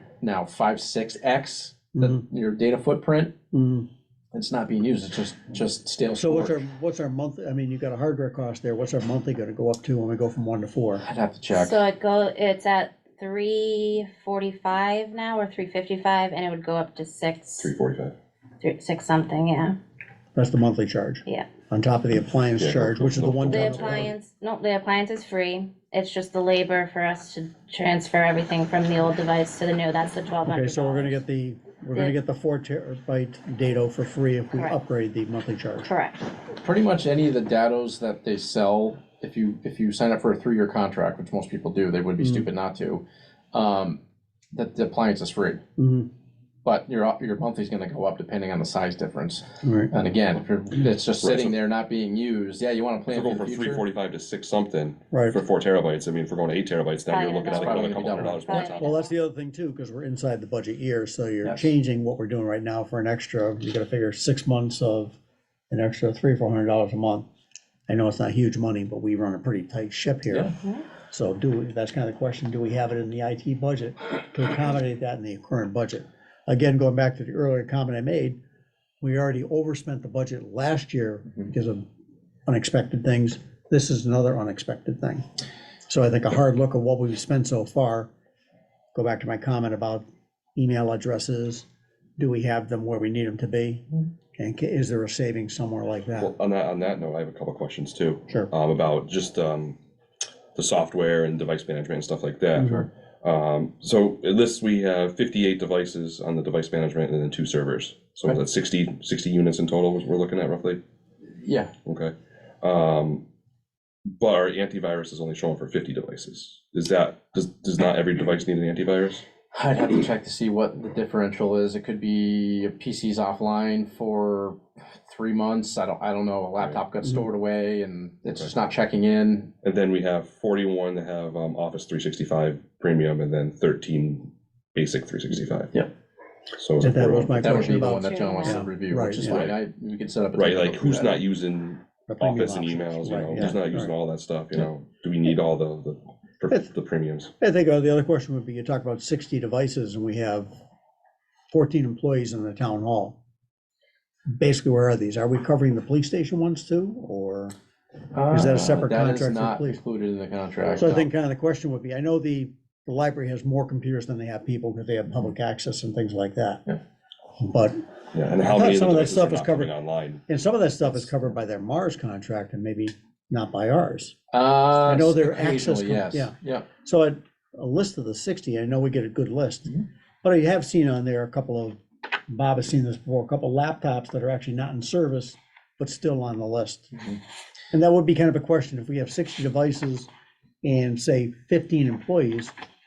now five, six X, the, mhm, your data footprint, mhm. it's not being used, it's just, just stale So what's our, storage. what's our month, I mean, you've got a hardware cost there, what's our monthly gonna go up to when we go from one to four? I'd have to check. So it go, it's at three forty-five now or three fifty-five and it would go up to six, Three forty-five. three- six something, yeah. That's the monthly charge. Yeah. On top of the appliance Yeah, charge, which is the one. The time. appliance, no, the appliance is free. It's just the labor for us to transfer everything from the old device to the new. That's the twelve hundred. Okay, so we're gonna get the, we're gonna Yeah. get the four terabyte data for free if we Correct. upgrade the monthly charge. Correct. Pretty much any of the datos that they sell, if you, if you sign up for a three-year contract, which most people do, they would be Mhm. stupid not to, um, that the appliance is free. Mhm, But your, op- your monthly's gonna go up depending on the size difference. all right. And again, if you're, it's just Right, sitting so- there not being used, yeah, you wanna If plan we're for going the from three future. forty-five to six something Right, for four terabytes, I mean, if we're going to eight terabytes, now Probably you're looking at like gonna another double. couple hundred dollars more on top. well, that's the other thing too, because we're inside the budget year, so you're Yes. changing what we're doing right now for an extra, you gotta figure six months of an extra three, four hundred dollars a month. I know it's not huge money, but we run a pretty tight ship here. Yeah. So do, we- that's kind of the question, do we have it in the IT budget to accommodate that in the current budget? Again, going back to the earlier comment I made, we already overspent the budget last year Mhm. because of unexpected things. This is another unexpected thing. So I think a hard look at what we've spent so far, go back to my comment about email addresses. Do we have them where we need them to be? And ca- is there a saving somewhere like Well, that? on that, on that note, I have a couple of questions too, Sure. um, about just, um, the software and device management and stuff like that. Sure. Um, so at this, we have fifty-eight devices on the device management and then two servers. So Okay. that's 60 60 units in total, we're looking at roughly, Yeah, okay? Um, but our antivirus is only showing for fifty devices. Is that, does, does not every device need an antivirus? I'd have to check to see what the differential is. It could be a PC's offline for three months. I don't, I don't know. A laptop got Mhm. stored away and it's just not checking in. And then we have forty-one that have um, Office three sixty-five premium, and then thirteen basic three sixty-five. Yep. So it's That like, that was we're- my That would be question the one about. that John wants to Yeah, review, right, which is yeah. fine. I, we could set up. a right, technical like for who's that. not using the premium Office and options, emails? You right, know, yeah, who's not right. using all that stuff? You Yeah. know, do we need all the the per- It's- the premiums? I think uh, the other question would be, you talk about sixty devices and we have fourteen employees in the town hall. Basically, where are these? Are we covering the police station ones too, or? Is that a Uh, separate contract That for is not police? included in the contract. So I no. think kind of the question would be, I know the, the library has more computers than they have people because they have public access and things like that. Yeah. But, Yeah, and I how thought many of some the of that devices stuff are is not coming covered. online? and some of that stuff is covered by their Mars contract and maybe not by ours. Uh, I know their access occasionally, con- Yes, yeah. yeah. So a, a list of the sixty, I know we get a good list, Mhm. but I have seen on there a couple of, Bob has seen this before, a couple laptops that are actually not in service, but still on the list. Mhm. And that would be kind of a question, if we have sixty devices and say fifteen employees,